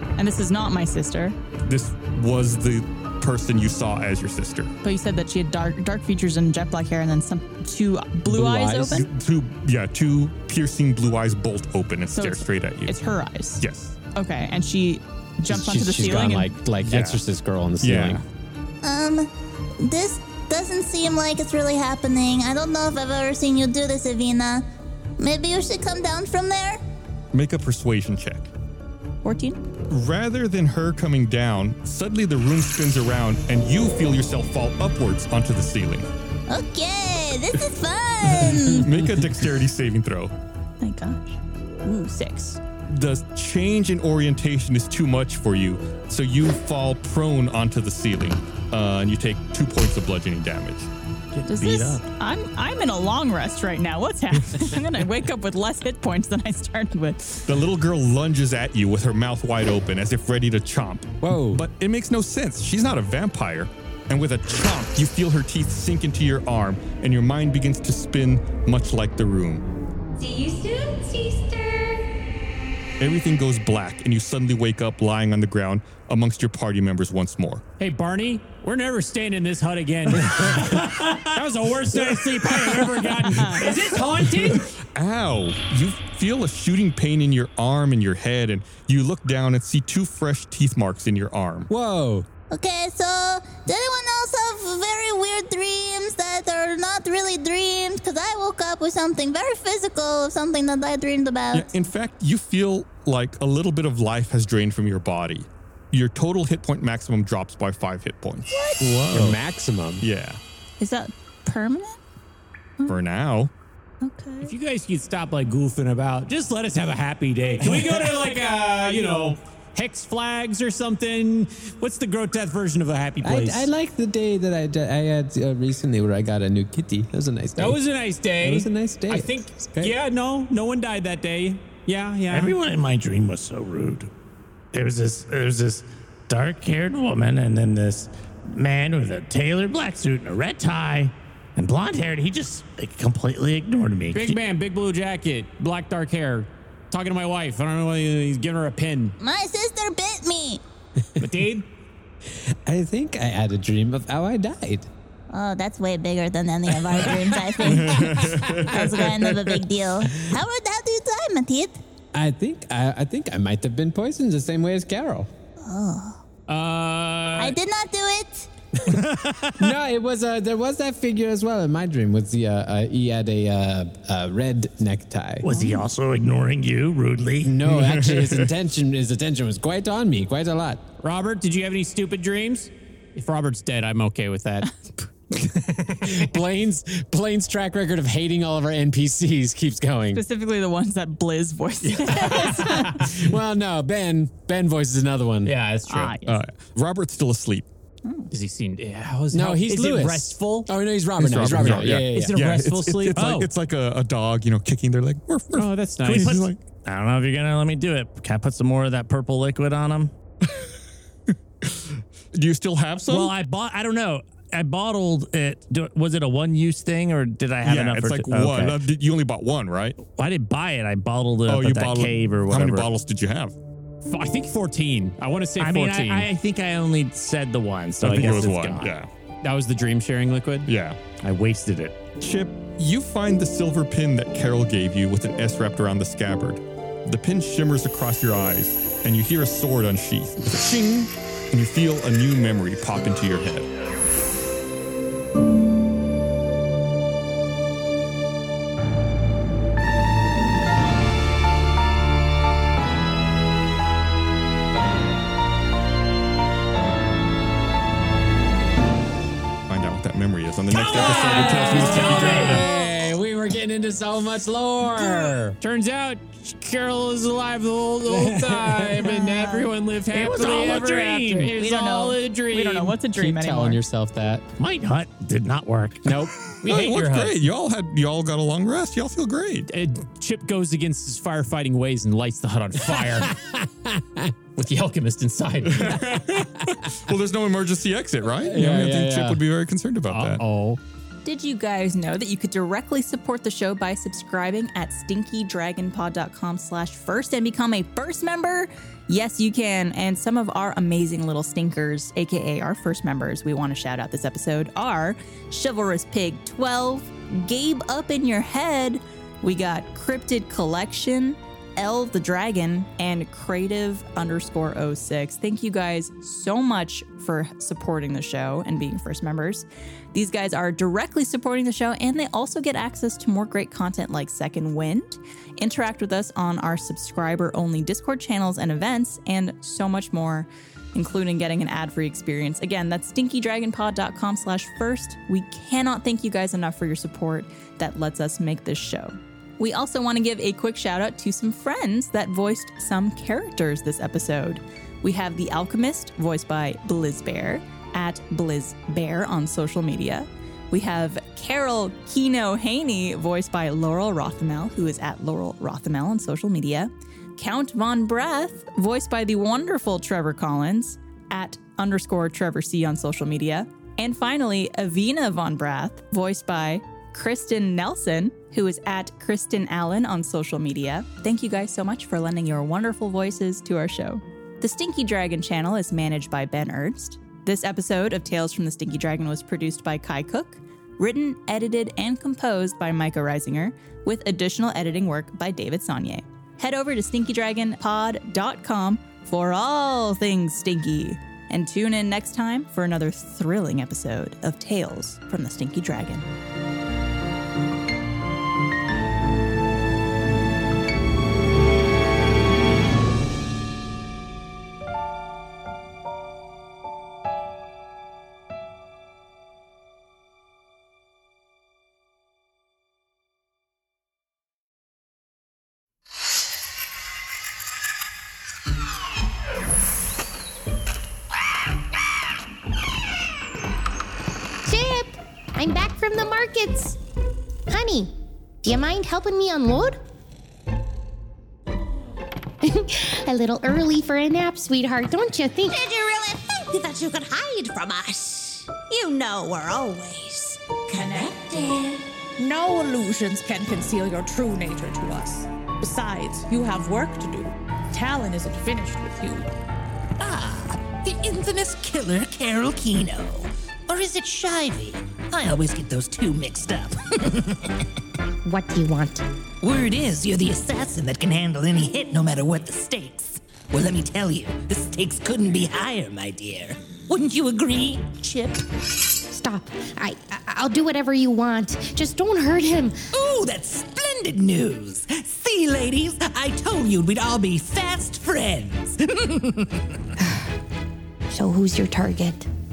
and this is not my sister, This was the person you saw as your sister. but you said that she had dark dark features and jet black hair, and then some two blue, eyes, open. Two, yeah, two piercing blue eyes bolt open and So stare it's- straight at you. It's her eyes. Yes. Okay, and she Jumps She's- onto the she's ceiling. gone and- like like Exorcist girl on the Yeah. ceiling. Um, this doesn't seem like it's really happening. I don't know if I've ever seen you do this, Evina. Maybe you should come down from there? Make a persuasion check. 14? Rather than her coming down, suddenly the room spins around and you feel yourself fall upwards onto the ceiling. Okay, this is fun! Make a dexterity saving throw. My gosh. Ooh, six. The change in orientation is too much for you, so you fall prone onto the ceiling uh, and you take two points of bludgeoning damage. Does this? I'm I'm in a long rest right now. What's happening? I'm gonna wake up with less hit points than I started with. The little girl lunges at you with her mouth wide open as if ready to chomp. Whoa. But it makes no sense. She's not a vampire. And with a chomp, you feel her teeth sink into your arm, and your mind begins to spin much like the room. See you soon, sister. Everything goes black, and you suddenly wake up lying on the ground amongst your party members once more. Hey, Barney, we're never staying in this hut again. that was the worst night's sleep I have ever gotten. Is this haunted? Ow! You feel a shooting pain in your arm and your head, and you look down and see two fresh teeth marks in your arm. Whoa! Okay, so did anyone else have very weird dreams that are not really dreams? Because I woke up with something very physical of something that I dreamed about. Yeah, in fact, you feel like a little bit of life has drained from your body. Your total hit point maximum drops by five hit points. What? Whoa. Your maximum? Yeah. Is that permanent? For now. If you guys could stop like goofing about, just let us have a happy day. Can we go to like uh, you know, hex flags or something? What's the grotesque version of a happy I, place? I like the day that I, d- I had uh, recently where I got a new kitty. That was a nice day. that was a nice day. That was a nice day. I think. Yeah, no, no one died that day. Yeah, yeah. Everyone in my dream was so rude. There was this there was this dark haired woman and then this man with a tailored black suit and a red tie and blonde hair and he just like, completely ignored me. Big man, big blue jacket, black dark hair. Talking to my wife. I don't know why he's giving her a pin. My sister bit me! Mateen? I think I had a dream of how I died. Oh, that's way bigger than any of our dreams, I think. that's kind of a big deal. How, would- how do you die, Matit? I think I, I think I might have been poisoned the same way as Carol. Oh. Uh, I did not do it. no, it was uh, there was that figure as well in my dream. Was the uh, uh, he had a uh, uh, red necktie? Was he also ignoring you rudely? No, actually, his intention his attention was quite on me, quite a lot. Robert, did you have any stupid dreams? If Robert's dead, I'm okay with that. Blaine's Blaine's track record of hating all of our NPCs keeps going. Specifically the ones that Blizz voices. well, no, Ben Ben voices another one. Yeah, that's true. Ah, yes. Uh, Robert's still asleep. Does he seem? How is no, how- he's is it Lewis. restful? Oh no, he's Robert now. He's Robert now. Yeah, yeah, yeah. it's, it's- It's, Oh. like, it's like a, a dog, you know, kicking their leg. Murph, murph. Oh, that's Please, Can we put- like- I don't know if you're gonna let me do it. Can I put some more of that purple liquid on him? do you still have some? Well, I bought. I don't know. I bottled it. Do, was it a one-use thing, or did I have yeah, enough? it's for like two- one. okay. Uh, did- You only bought one, right? Well, I didn't buy it. I bottled it up at that cave Oh, or How many whatever. bottles did you have? F- I think 14. I want to say I 14. mean, I, I think I only said the one, so I, think it guess was it's one. gone. Yeah. That was the dream sharing liquid? Yeah. I wasted it. Chip, you find the silver pin that Carol gave you with an S wrapped around the scabbard. The pin shimmers across your eyes, and you hear a sword unsheathed. With a ching, and you feel a new memory pop into your head. Find out what that memory is on the next episode of Tales from the Tiki Dragon. Hey, we were getting into so much lore. Turns out Carol was alive the whole, the whole time and everyone lived happily It was all a ever dream. after. It was We don't all know. a dream. We don't know what's a dream Keep anymore. telling yourself that. My nut did not work. Nope. We No, hate it your worked hut. great. Y'all had y'all got a long rest. Y'all feel great. Uh, Chip goes against his firefighting ways and lights the hut on fire with the alchemist inside. Well, there's no emergency exit, right? You know, Yeah, I yeah, think yeah. Chip would be very concerned about that. Oh. Did you guys know that you could directly support the show by subscribing at stinkydragonpod.com slash first and become a first member? Yes, you can. And some of our amazing little stinkers, aka our first members, we want to shout out this episode are Chivalrous Pig 12, Gabe Up in Your Head, we got Cryptid Collection, L the Dragon and Creative underscore 06. Thank you guys so much for supporting the show and being first members. These guys are directly supporting the show and they also get access to more great content like Second Wind, interact with us on our subscriber only Discord channels and events, and so much more including getting an ad-free experience. Again, that's stinkydragonpod.com slash first. We cannot thank you guys enough for your support that lets us make this show. We also want to give a quick shout out to some friends that voiced some characters this episode. We have The Alchemist, voiced by Blizz Bear, at Blizz Bear on social media. We have Carol Kino Haney, voiced by Laurel Rothamel, who is at Laurel Rothamel on social media. Count Von Breath, voiced by the wonderful Trevor Collins at underscore Trevor C on social media. And finally, Avina Von Breath, voiced by Kristen Nelson, who is at Kristen Allen on social media. Thank you guys so much for lending your wonderful voices to our show. The Stinky Dragon channel is managed by Ben Ernst. This episode of Tales from the Stinky Dragon was produced by Kai Cook, written, edited, and composed by Micah Reisinger, with additional editing work by David Saunier head over to stinkydragonpod.com for all things stinky. And tune in next time for another thrilling episode of Tales from the Stinky Dragon. Chip, I'm back from the markets. Honey, do you mind helping me unload? a little early for a nap, sweetheart, don't you think? Did you really think that you could hide from us? You know we're always connected. No illusions can conceal your true nature to us. Besides, you have work to do. Talon isn't finished with you. Ah. The infamous killer Carol Kino. Or is it Shivey? I always get those two mixed up. what do you want? Word is, you're the assassin that can handle any hit no matter what the stakes. Well, let me tell you, the stakes couldn't be higher, my dear. Wouldn't you agree, Chip? Stop. I, I- I'll do whatever you want. Just don't hurt him. Ooh, that's Splendid news! See, ladies, I told you we'd all be fast friends. So who's your target?